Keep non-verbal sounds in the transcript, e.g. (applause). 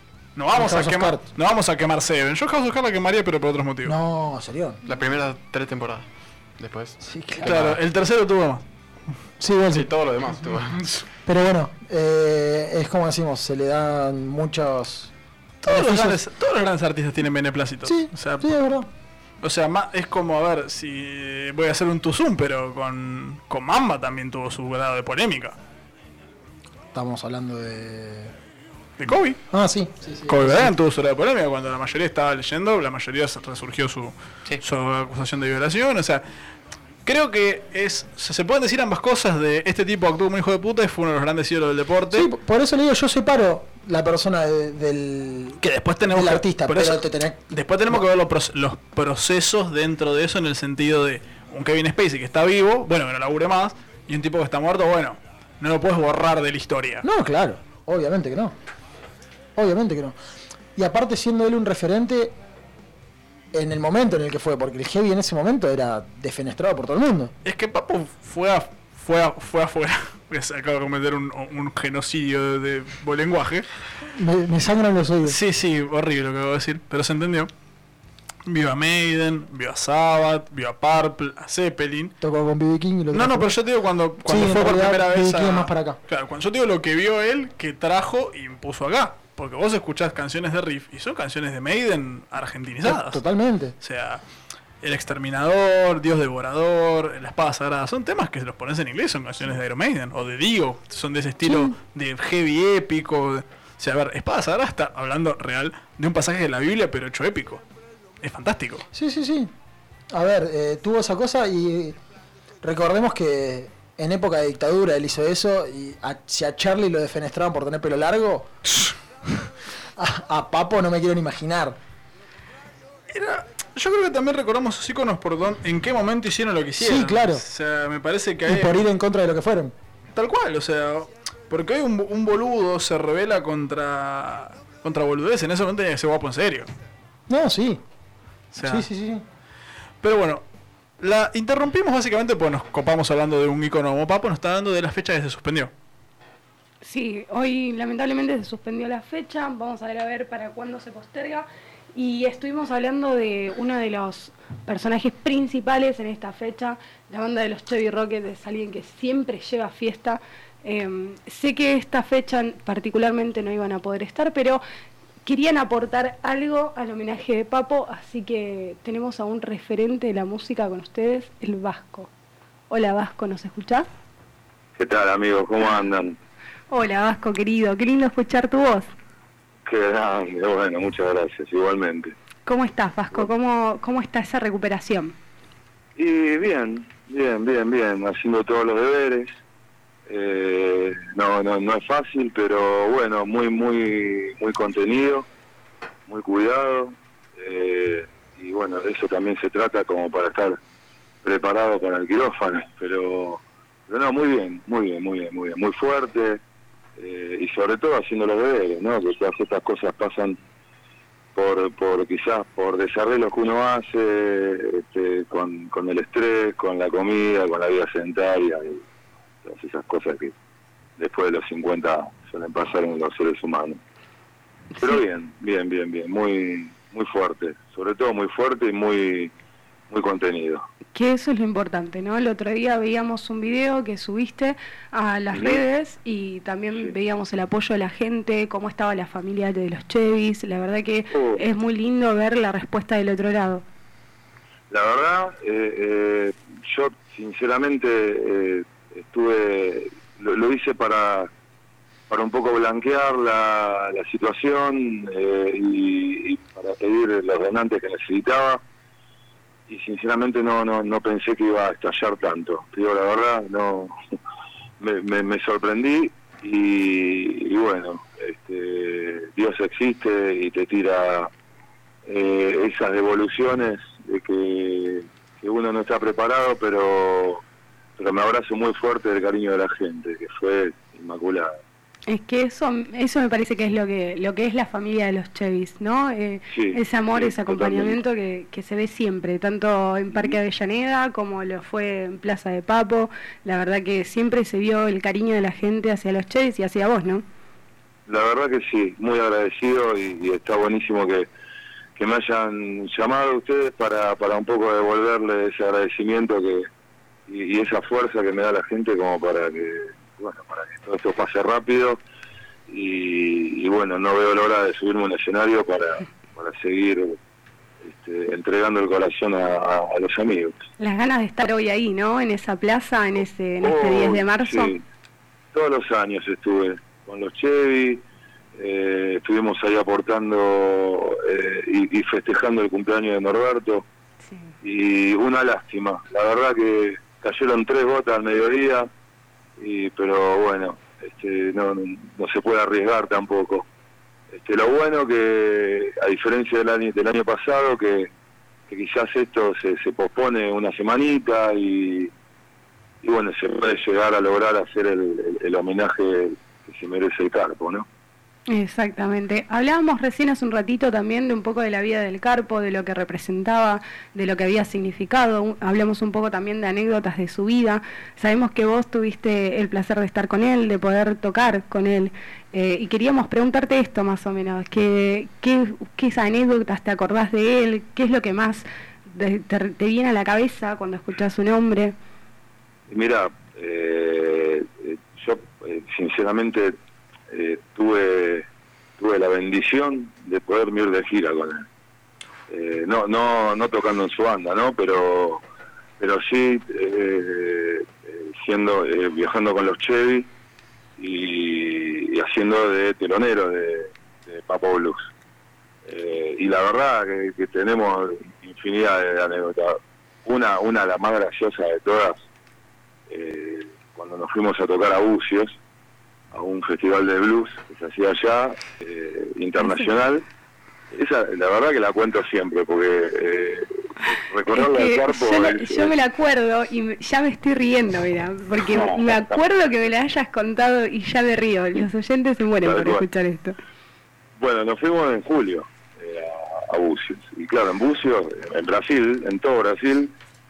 vamos a House of quemar. Cards. No vamos a quemar Seven. Yo House of Cards la quemaría, pero por otros motivos. No, serio. Las primeras tres temporadas. Después. Sí, Claro, el tercero tuvo más. Sí, igual Sí, sí. todo lo demás. tú. Eh, Pero bueno, eh, es como decimos, se le dan muchos... Todos los, beneficios. grandes, todos los grandes artistas tienen beneplácitos. Sí, o sea, sí, es verdad. O sea, ma- es como, a ver, si voy a hacer un Tuzum, pero con, con Mamba también tuvo su grado de polémica. Estamos hablando de. De Kobe. Ah, sí. sí, sí. Kobe Bryant tuvo su grado de polémica cuando la mayoría estaba leyendo, la mayoría se- resurgió su, Sí. su acusación de violación. O sea, Creo que es se se pueden decir ambas cosas de este tipo actuó como hijo de puta y fue uno de los grandes ídolos del deporte. Sí, por eso le digo, yo separo la persona de- del, que después tenemos del que- artista, por pero eso- te tenés- Después tenemos que ver los, proce- los procesos dentro de eso en el sentido de un Kevin Spacey que está vivo, bueno, que no labure más, y un tipo que está muerto, bueno, no lo puedes borrar de la historia. No, claro, obviamente que no. Obviamente que no. Y aparte siendo él un referente en el momento en el que fue, porque el Heavy en ese momento era defenestrado por todo el mundo. Es que Papo fue a, fue a- fue afuera. (laughs) Se acaba de cometer un, un genocidio de, de lenguaje. Me, me sangran los oídos. Sí, sí, horrible lo que acabo de decir, pero se entendió. Vio a Maiden, vio a Sabbath, vio a Purple, a Zeppelin. Tocó con BB King y lo No, trajo. no, pero yo te digo cuando, cuando en fue por realidad, primera Billy vez King a... es más para acá. Claro, cuando yo te digo lo que vio él, que trajo y puso acá. Porque vos escuchás canciones de Riff y son canciones de Maiden argentinizadas. Totalmente. O sea, El Exterminador, Dios Devorador, La Espada Sagrada, son temas que los pones en inglés, son canciones de Iron Maiden o de Dio, son de ese estilo de heavy épico. O sea, a ver, Espada Sagrada está hablando real de un pasaje de la Biblia, pero hecho épico. Es fantástico. Sí, sí, sí. A ver, eh, tuvo esa cosa y recordemos que en época de dictadura él hizo eso y a- si a Charlie lo defenestraban por tener pelo largo, (laughs) a, a Papo no me quiero ni imaginar. Era- yo creo que también recordamos sus íconos por don, en qué momento hicieron lo que hicieron. claro. O sea, me parece que Y hay, por ir en contra de lo que fueron. tal cual, o sea, porque hoy un, un boludo se revela contra contra boludez, en ese momento tenía que ser guapo en serio. No, sí. O sea, Sí, sí, sí. Pero bueno, la interrumpimos básicamente porque nos copamos hablando de un icono como Papo, nos está dando de las fechas que se suspendió. Sí, hoy lamentablemente se suspendió la fecha, vamos a ver a ver para cuándo se posterga. Y estuvimos hablando de uno de los personajes principales en esta fecha, la banda de los Chevy Rockets, es alguien que siempre lleva fiesta. Eh, sé que esta fecha particularmente no iban a poder estar, pero querían aportar algo al homenaje de Papo, así que tenemos a un referente de la música con ustedes, el Vasco. Hola Vasco, ¿nos escuchás? ¿Qué tal, amigos? ¿Cómo andan? Hola Vasco querido, qué lindo escuchar tu voz. Qué grande, bueno, muchas gracias, igualmente. ¿Cómo estás Vasco? ¿Cómo, cómo está esa recuperación? Y bien, bien, bien, bien, haciendo todos los deberes. Eh, no, no, no es fácil, pero bueno, muy, muy, muy contenido, muy cuidado. eh, y bueno, de eso también se trata como para estar preparado para el quirófano. Pero, pero no, muy bien, muy bien, muy bien, muy bien, muy fuerte. eh, y sobre todo haciendo los deberes, ¿no? Que todas estas cosas pasan por, por quizás por desarreglos que uno hace este, con, con el estrés, con la comida, con la vida sedentaria y todas esas cosas que después de los 50 suelen pasar en los seres humanos. Pero bien, bien, bien, bien, muy muy fuerte, sobre todo muy fuerte y muy muy contenido. Que eso es lo importante, ¿no? El otro día veíamos un video que subiste a las Ujú. redes y también Sí. veíamos el apoyo de la gente, cómo estaba la familia de los Chevys. La verdad que Oh. es muy lindo ver la respuesta del otro lado. La verdad, eh, eh, yo sinceramente eh, estuve, lo, lo hice para, para un poco blanquear la, la situación eh, y, y para pedir los donantes que necesitaba. Y sinceramente no, no, no pensé que iba a estallar tanto. Te Digo, la verdad, no, (laughs) me, me- me sorprendí y, y bueno, este, Dios existe y te tira eh, esas devoluciones de que, que uno no está preparado, pero, pero me abrazo muy fuerte del cariño de la gente, que fue inmaculada. Es que eso, eso me parece que es lo que, lo que es la familia de los Chevys, ¿no? Eh, Sí, ese amor, sí, ese acompañamiento que, que se ve siempre, tanto en Parque Avellaneda como lo fue en Plaza de Papo. La verdad que siempre se vio el cariño de la gente hacia los Chevys y hacia vos, ¿no? La verdad que sí, muy agradecido y, y está buenísimo que, que me hayan llamado ustedes para, para un poco devolverle ese agradecimiento que y, y esa fuerza que me da la gente como para que bueno para que todo esto pase rápido y, y bueno no veo la hora de subirme a un escenario para, para seguir este, entregando el corazón a, a- a los amigos. Las ganas de estar hoy ahí, ¿no? En esa plaza, en, ese, en este 10 de Oh, marzo. sí. Todos los años estuve con los Chevy, eh, estuvimos ahí aportando eh, y, y festejando el cumpleaños de Norberto, Sí. y una lástima. La verdad que cayeron tres gotas al mediodía, y, pero bueno, este, no, no se puede arriesgar tampoco. Este, lo bueno que, a diferencia del año, del año pasado, que, que quizás esto se, se pospone una semanita y, y bueno, se puede llegar a lograr hacer el, el- el homenaje que se merece el carpo, ¿no? Exactamente. Hablábamos recién hace un ratito también de un poco de la vida del Carpo, de lo que representaba, de lo que había significado. Un- Hablamos un poco también de anécdotas de su vida. Sabemos que vos tuviste el placer de estar con él, de poder tocar con él. Eh, y queríamos preguntarte esto más o menos. ¿Qué, qué, qué anécdotas te acordás de él? ¿Qué es lo que más de- te, te viene a la cabeza cuando escuchás su nombre? Mira, eh, eh, yo eh, sinceramente eh, tuve tuve la bendición de poder ir de gira con él. Eh, no no no tocando en su banda, ¿no? Pero pero sí eh, eh, siendo eh, viajando con los Chevy y, y haciendo de telonero de, de Papo Blues. Eh, y la verdad que, que tenemos infinidad de anécdotas. Una, una la más graciosa de todas eh, cuando nos fuimos a tocar a Bucios, a un festival de blues que se hacía allá, eh, internacional. Esa, la verdad que la cuento siempre, porque eh, recordarla Es al que cuerpo... yo, la- es- yo me la acuerdo y me- ya me estoy riendo, mira, porque me acuerdo que me la hayas contado y ya me río. Los oyentes se mueren Tal por cual. escuchar esto. Bueno, nos fuimos en julio eh, a- a Bucios. Y claro, en Bucios, en Brasil, en todo Brasil,